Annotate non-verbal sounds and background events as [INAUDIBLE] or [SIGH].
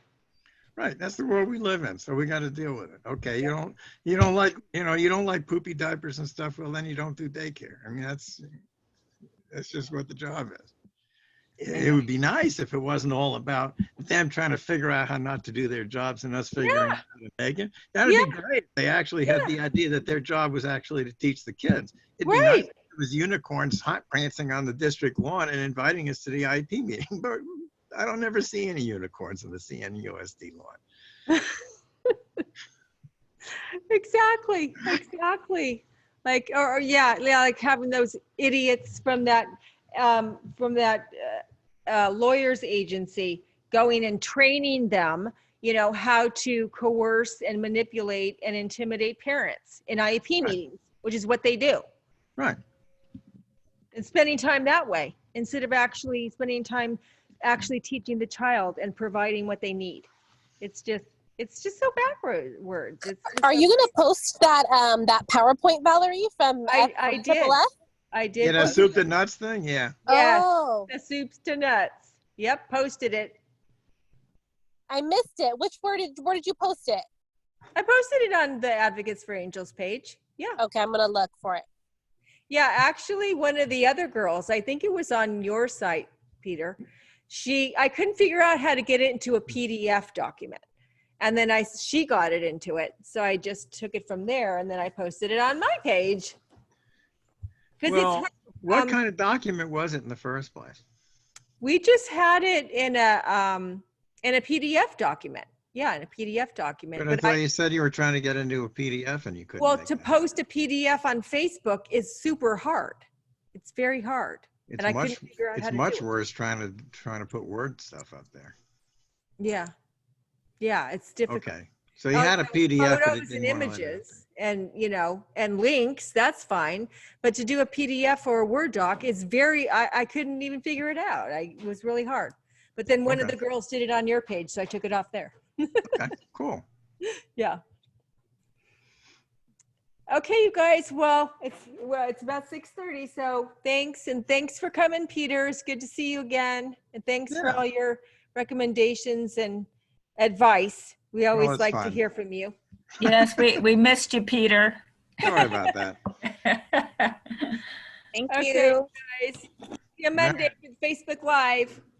Right, that's the world we live in, so we gotta deal with it. Okay, you don't, you don't like, you know, you don't like poopy diapers and stuff, well, then you don't do daycare. I mean, that's, that's just what the job is. It it would be nice if it wasn't all about them trying to figure out how not to do their jobs and us figuring out Yeah. how to make it. That'd be great. if They actually had the idea that their job was actually to teach the kids. It'd be nice Right. if it was unicorns hot prancing on the district lawn and inviting us to the IP meeting, [LAUGHS] but I don't never see any unicorns on the CNUSD lawn. Exactly, exactly. Like, or, or, yeah, yeah, like having those idiots from that, um, from that uh, uh, lawyer's agency going and training them, you know, how to coerce and manipulate and intimidate parents in IEP Right. meetings, which is what they do. Right. And spending time that way instead of actually spending time actually teaching the child and providing what they need. It's just, it's just so backwards. It's, it's Are so- you gonna post that um that PowerPoint, Valerie, from I, F- I from did. Triple F? I did. Yeah, that post soup to it. nuts thing, yeah. Yes. Oh, The soups to nuts. Yep, posted it. I missed it. Which where did where did you post it? I posted it on the Advocates for Angels page. Yeah. Okay, I'm gonna look for it. Yeah, actually one of the other girls, I think it was on your site, Peter. She I couldn't figure out how to get it into a PDF document. And then I she got it into it. So I just took it from there and then I posted it on my page. Cuz Well, it's um, what kind of document was it in the first place? we just had it in a um in a PDF document. Yeah, in a PDF document. But I but I- thought you said you were trying to get into a PDF and you couldn't. Well, make to that. post a PDF on Facebook is super hard. It's very hard. And I It's couldn't much, figure out it's how to much do it. worse trying to, trying to put Word stuff up there. Yeah. Yeah, it's difficult. Okay, so you had a PDF. but it Photos and didn't wanna let it- images and, you know, and links, that's fine. But to do a PDF or a Word doc is very, I, I couldn't even figure it out. I, it was really hard. But then one of Okay. the girls did it on your page, so I took it off there. Okay, Cool. Yeah. Okay, you guys. Well, it's well, it's about six thirty. So thanks, and thanks for coming, Peter. It's good to see you again, and thanks Yeah. for all your recommendations and advice. We always it's like to fine. hear from you. Yes, we, we missed you, Peter. [LAUGHS] Sorry about that. Thank Okay. you. Guys, see you Monday with Facebook Live.